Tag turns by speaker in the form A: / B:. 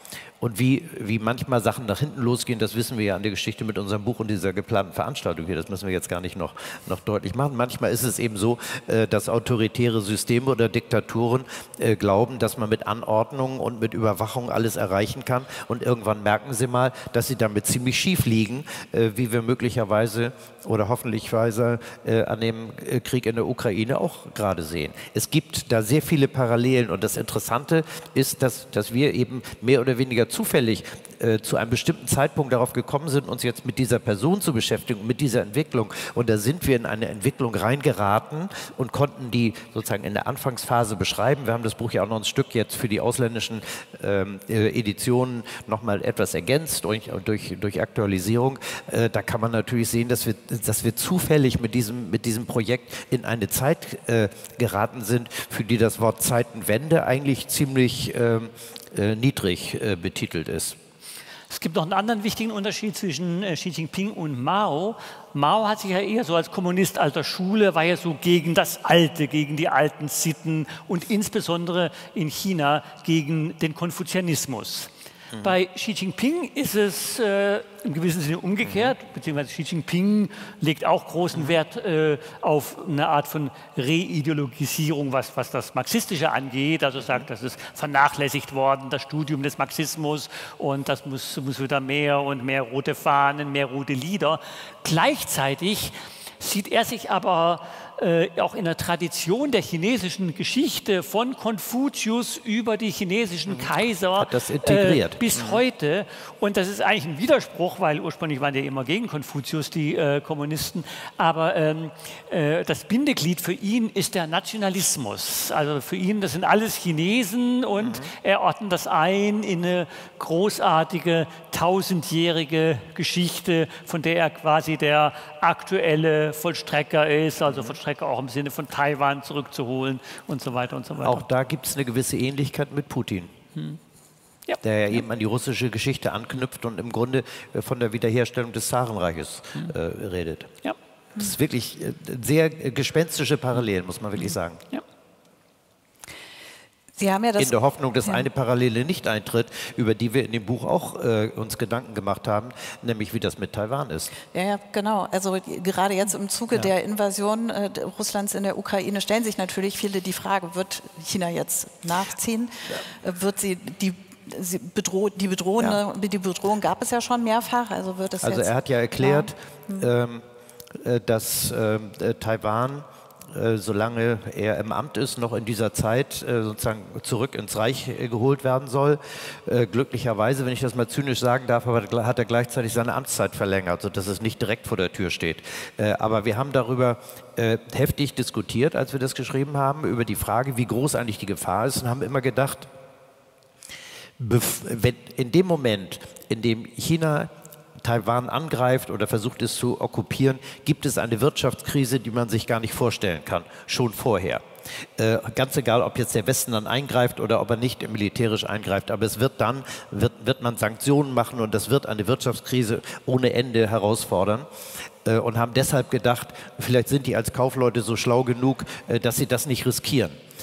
A: Und wie, wie manchmal Sachen nach hinten losgehen, das wissen wir ja an der Geschichte mit unserem Buch und dieser geplanten Veranstaltung hier. Das müssen wir jetzt gar nicht noch, noch deutlich machen. Manchmal ist es eben so, äh, dass autoritäre Systeme oder Diktaturen äh, glauben, dass man mit Anordnungen und mit Überwachung alles erreichen kann. Und irgendwann merken sie mal, dass sie damit ziemlich schief liegen, äh, wie wir möglicherweise oder hoffentlichweise an dem Krieg in der Ukraine auch gerade sehen. Es gibt da sehr viele Parallelen. Und das Interessante ist, dass, dass wir eben mehr oder weniger zufällig äh, zu einem bestimmten Zeitpunkt darauf gekommen sind, uns jetzt mit dieser Person zu beschäftigen, mit dieser Entwicklung. Und da sind wir in eine Entwicklung reingeraten und konnten die sozusagen in der Anfangsphase beschreiben. Wir haben das Buch ja auch noch ein Stück jetzt für die ausländischen ähm, äh, Editionen nochmal etwas ergänzt durch, durch, durch Aktualisierung. Äh, da kann man natürlich sehen, dass wir, dass wir zufällig mit diesem, mit diesem Projekt in eine Zeit äh, geraten sind, für die das Wort Zeitenwende eigentlich ziemlich ähm, äh, niedrig äh, betitelt ist.
B: Es gibt noch einen anderen wichtigen Unterschied zwischen äh, Xi Jinping und Mao. Mao hat sich ja eher so als Kommunist alter Schule, war ja so gegen das Alte, gegen die alten Sitten und insbesondere in China gegen den Konfuzianismus. Mhm. Bei Xi Jinping ist es äh, im gewissen Sinne umgekehrt, mhm. beziehungsweise Xi Jinping legt auch großen Wert äh, auf eine Art von Reideologisierung, was, was das Marxistische angeht. Also sagt, das ist vernachlässigt worden, das Studium des Marxismus und das muss, muss wieder mehr und mehr rote Fahnen, mehr rote Lieder. Gleichzeitig sieht er sich aber äh, auch in der Tradition der chinesischen Geschichte von Konfuzius über die chinesischen mhm. Kaiser
A: äh,
B: bis mhm. heute. Und das ist eigentlich ein Widerspruch, weil ursprünglich waren ja immer gegen Konfuzius die äh, Kommunisten. Aber ähm, äh, das Bindeglied für ihn ist der Nationalismus. Also für ihn, das sind alles Chinesen und mhm. er ordnet das ein in eine großartige tausendjährige Geschichte, von der er quasi der aktuelle Vollstrecker ist, also Vollstrecker Strecke auch im Sinne von Taiwan zurückzuholen und so weiter und so weiter.
A: Auch da gibt es eine gewisse Ähnlichkeit mit Putin. Hm. Ja. Der ja eben an die russische Geschichte anknüpft und im Grunde äh, von der Wiederherstellung des Zarenreiches hm. äh, redet. Ja. Das ist wirklich äh, sehr gespenstische Parallelen, muss man wirklich sagen. Ja.
C: Sie haben ja das,
A: in der Hoffnung, dass ja. eine Parallele nicht eintritt, über die wir in dem Buch auch äh, uns Gedanken gemacht haben, nämlich wie das mit Taiwan ist.
C: Ja, ja genau. Also gerade jetzt im Zuge ja. der Invasion äh, Russlands in der Ukraine stellen sich natürlich viele die Frage, wird China jetzt nachziehen? Äh, wird sie die Bedroh die, bedrohende, ja. die Bedrohung gab es ja schon mehrfach. Also, wird es
A: also er hat ja erklärt, ähm, äh, dass ähm, äh, Taiwan solange er im Amt ist, noch in dieser Zeit äh, sozusagen zurück ins Reich äh, geholt werden soll. Äh, glücklicherweise, wenn ich das mal zynisch sagen darf, hat er gleichzeitig seine Amtszeit verlängert, sodass es nicht direkt vor der Tür steht. Äh, aber wir haben darüber heftig diskutiert, als wir das geschrieben haben, über die Frage, wie groß eigentlich die Gefahr ist und haben immer gedacht, wenn in dem Moment, in dem China Taiwan angreift oder versucht es zu okkupieren, gibt es eine Wirtschaftskrise, die man sich gar nicht vorstellen kann, schon vorher. Äh, ganz egal, ob jetzt der Westen dann eingreift oder ob er nicht militärisch eingreift, aber es wird dann, wird, wird man Sanktionen machen und das wird eine Wirtschaftskrise ohne Ende herausfordern äh, und haben deshalb gedacht, vielleicht sind die als Kaufleute so schlau genug, äh, dass sie das nicht riskieren.